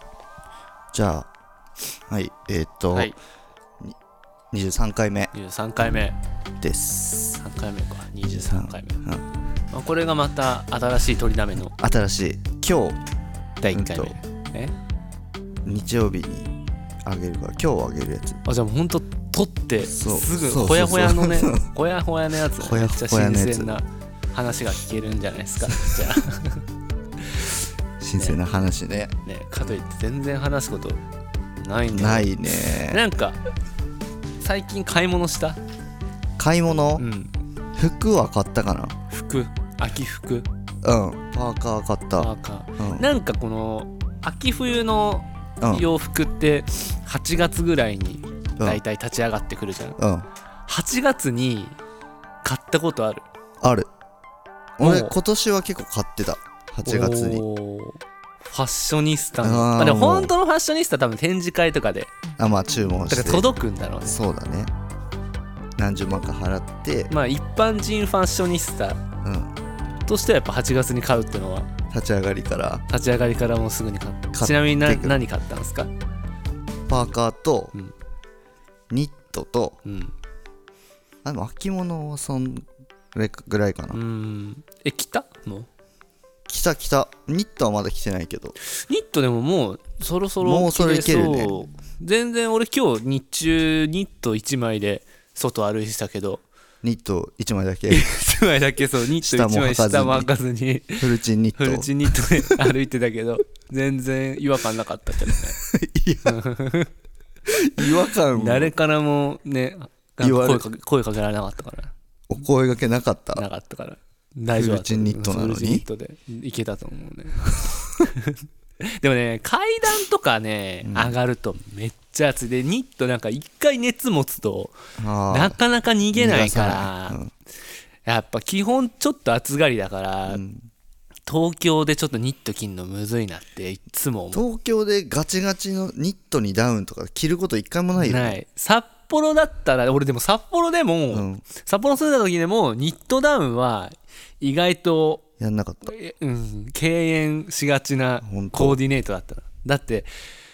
じゃあ、はい、えーっと、はいに23回目23回目です。 3回目か23 23回目、うんまあ、これがまた新しい取りだめの新しい、今第1回目、うんえ日、日曜日にあげるから、今日あげるやつ。あじゃあもうほんと取ってそうそうすそうそぐうほやほ やのねほやほやのやつほめやっちゃほや新のやつ鮮な話が聞けるんじゃないで すかじゃ新鮮な話ね。あねかといって全然話すことないんだよないね。なんか最近買い物した、買い物、うん、服は買ったか服秋服なうん、パーカー買った。パーカうんーなんかこの秋冬のうん洋服って8月ぐらいにうん大体立ち上がってくるじゃん、うん、 8月に買ったことあるある。俺、おう今年は結構買ってた。8月に。おーファッショニスタのあーまあでももう本当のファッショニスタ多分展示会とかであ、まあ、注文だしからて。届くんだろうねそうだね。何十万か払って、まあ一般人ファッショニスタうん、としてはやっぱ8月に買うってのは立ち上がりから立ち上がりからもうすぐに買った買っちなみになてくる何買ったんですかパーカーとうんニットと、うんあでも秋物はそんぐらいかな、うーんえ着たもう着た着たニットはまだ着てないけどニットでももうそろそろもうそれ着れそういける全然俺今日日中ニット1枚で外歩いてたけどニット1枚だけ1枚だけそうニット1枚下下も履も履かずにフルチンニットフルチンニットで歩いてたけど全然違和感なかったけどね違和感誰からもねなん言わかれ声かけ声かけられなかったからお声がけなかったなかったから大丈夫だとフルチンニッ思うトなのにフルチンニットでいけたと思うね でもね階段とかね、上がるとめっちゃ暑いでニットなんか一回熱持つとあーなかなか逃げないか逃がさらないうんやっぱ基本ちょっと暑がりだから、東京でちょっとニット着んのむずいなっていっつも思う東京でガチガチのニットにダウンとか着ること一回もないよねない札幌だったら俺でも札幌でも、うん札幌住んでた時でもニットダウンは意外と、やんなかったえうん、敬遠しがちな本当コーディネートだったなだって